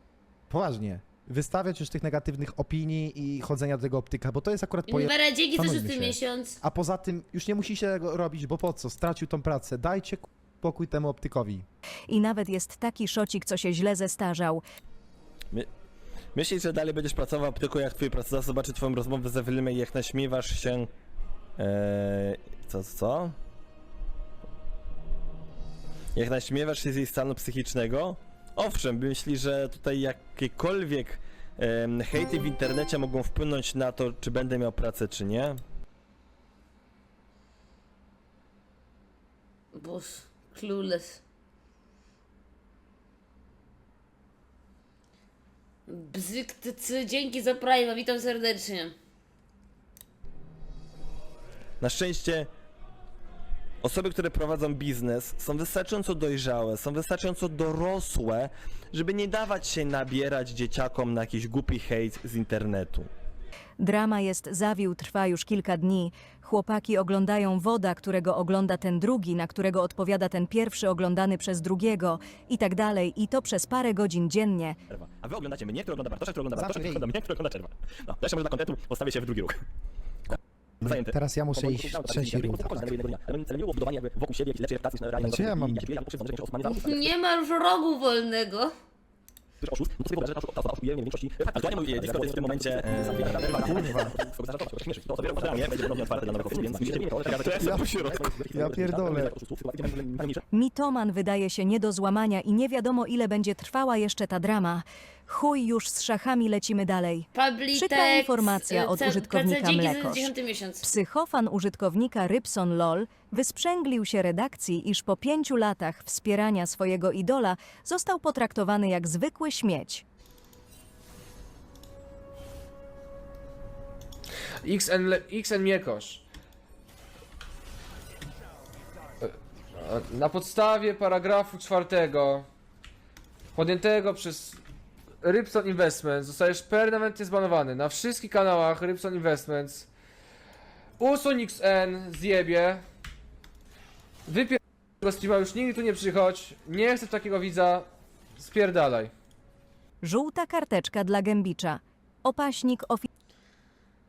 poważnie, wystawiać już tych negatywnych opinii i chodzenia do tego optyka, bo to jest akurat poje... Inwera, dzięki za Szanujmy szósty się. miesiąc. A poza tym już nie musicie tego robić, bo po co? Stracił tą pracę. Dajcie pokój temu optykowi. I nawet jest taki szocik, co się źle zestarzał. Myślisz, że dalej będziesz pracował tylko jak twój pracodawca zobaczy twoją rozmowę z Ewelinem i jak naśmiewasz się Eee, co, co? Jak naśmiewasz się z jej stanu psychicznego? Owszem, myśli, że tutaj jakiekolwiek em, hejty w internecie mogą wpłynąć na to, czy będę miał pracę, czy nie. Boż, clueless. Bzyk dzięki za Prime, witam serdecznie. Na szczęście osoby, które prowadzą biznes, są wystarczająco dojrzałe, są wystarczająco dorosłe, żeby nie dawać się nabierać dzieciakom na jakiś głupi hejt z internetu. Drama jest zawił, trwa już kilka dni. Chłopaki oglądają woda, którego ogląda ten drugi, na którego odpowiada ten pierwszy oglądany przez drugiego i tak dalej. I to przez parę godzin dziennie. A wy oglądacie mnie, który ogląda Bartosza, który ogląda Zawsze Bartosza, który ogląda mnie, który ogląda Czerwa. No, też może dla kontentu postawię się w drugi ruch. Zajęty. Teraz ja muszę iść trzeci tak, ruch. Ale celem nie było budowanie jakby wokół siebie jakiejś lepszej reputacji, realnej Gdzie ja mam- i ja muszę że osób mamy zaraz, Nie ma już rogu wolnego. Który oszust, no to sobie wyobrażę, że ta osoba oszukuje mnie w większości. Aktualnie mój e, Discord jest w tym momencie e, zamknięty. Kurwa. To sobie wyobrażam, będzie ponownie otwarty dla nowych osób, więc musicie mnie to Ja- ja pierdolę. Mitoman wydaje się nie do złamania i nie wiadomo ile będzie trwała jeszcze ta drama. Chuj już z szachami lecimy dalej. Publitex, Przykra informacja e, od użytkownika Mlekosz. 10 miesiąc. Psychofan użytkownika Rybson LOL wysprzęglił się redakcji, iż po pięciu latach wspierania swojego idola został potraktowany jak zwykły śmieć. XN, le- XN Miekosz. E, Na podstawie paragrafu czwartego podjętego przez Rybson Investments zostajesz permanentnie zbanowany na wszystkich kanałach Rybson Investments. Usuń XN, zjebie. Wypier... tego streama, już nigdy tu nie przychodź. Nie chcę takiego widza. Spierdalaj. Żółta karteczka dla Gębicza. Opaśnik ofi-